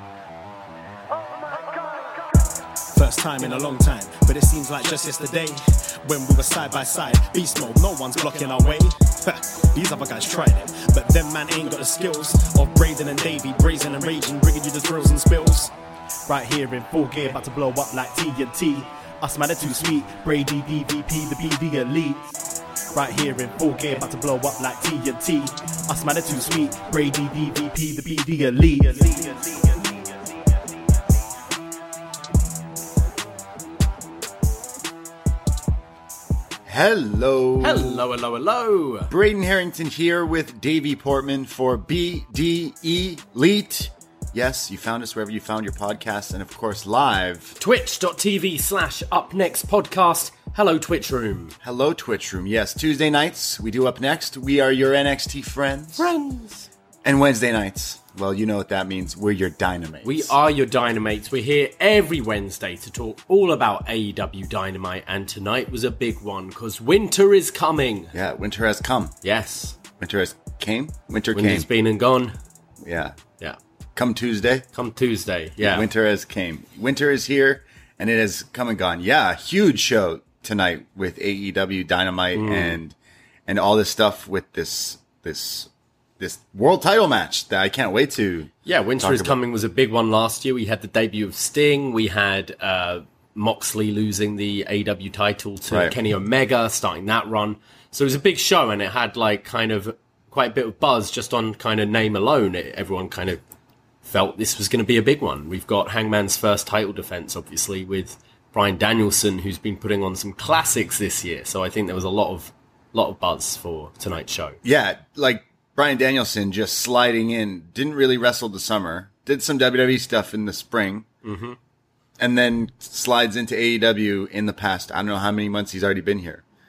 First time in a long time, but it seems like just yesterday when we were side by side. Beast mode, no one's blocking our way. These other guys tried it, but them man ain't got the skills of Braden and Davey, brazen and raging, bringing you the thrills and spills. Right here in full gear, about to blow up like TNT. Us man are too sweet, Brady DVP, the BV elite. Right here in full gear, about to blow up like TNT. Us man are too sweet, Brady DVP, the BV elite. Hello. Hello, hello, hello. Braden Harrington here with Davey Portman for BD Elite. Yes, you found us wherever you found your podcast, and of course, live. Twitch.tv slash up next podcast. Hello, Twitch room. Hello, Twitch Room. Yes, Tuesday nights, we do Up Next. We are your NXT friends. Friends. And Wednesday nights, well, you know what that means. We're your dynamite. We are your Dynamates. We're here every Wednesday to talk all about AEW Dynamite, and tonight was a big one because winter is coming. Yeah, winter has come. Yes. Winter has came. Winter Winter's came. been and gone. yeah. Yeah. Come Tuesday. Come Tuesday. Yeah. Winter has came. Winter is here, and it has come and gone. Yeah, huge show tonight with AEW Dynamite and and all this stuff with this this this world title match that I can't wait to. Yeah, Winter talk is about. Coming was a big one last year. We had the debut of Sting. We had uh, Moxley losing the AW title to Right. Kenny Omega, starting that run. So it was a big show, and it had like kind of quite a bit of buzz just on kind of name alone. It, everyone kind of felt this was going to be a big one. We've got Hangman's first title defense, obviously, with Brian Danielson, who's been putting on some classics this year. So I think there was a lot of lot of buzz for tonight's show. Yeah, like Brian Danielson just sliding in. Didn't really wrestle the summer. Did some WWE stuff in the spring. Mm-hmm. And then slides into AEW in the past. I don't know how many months he's already been here.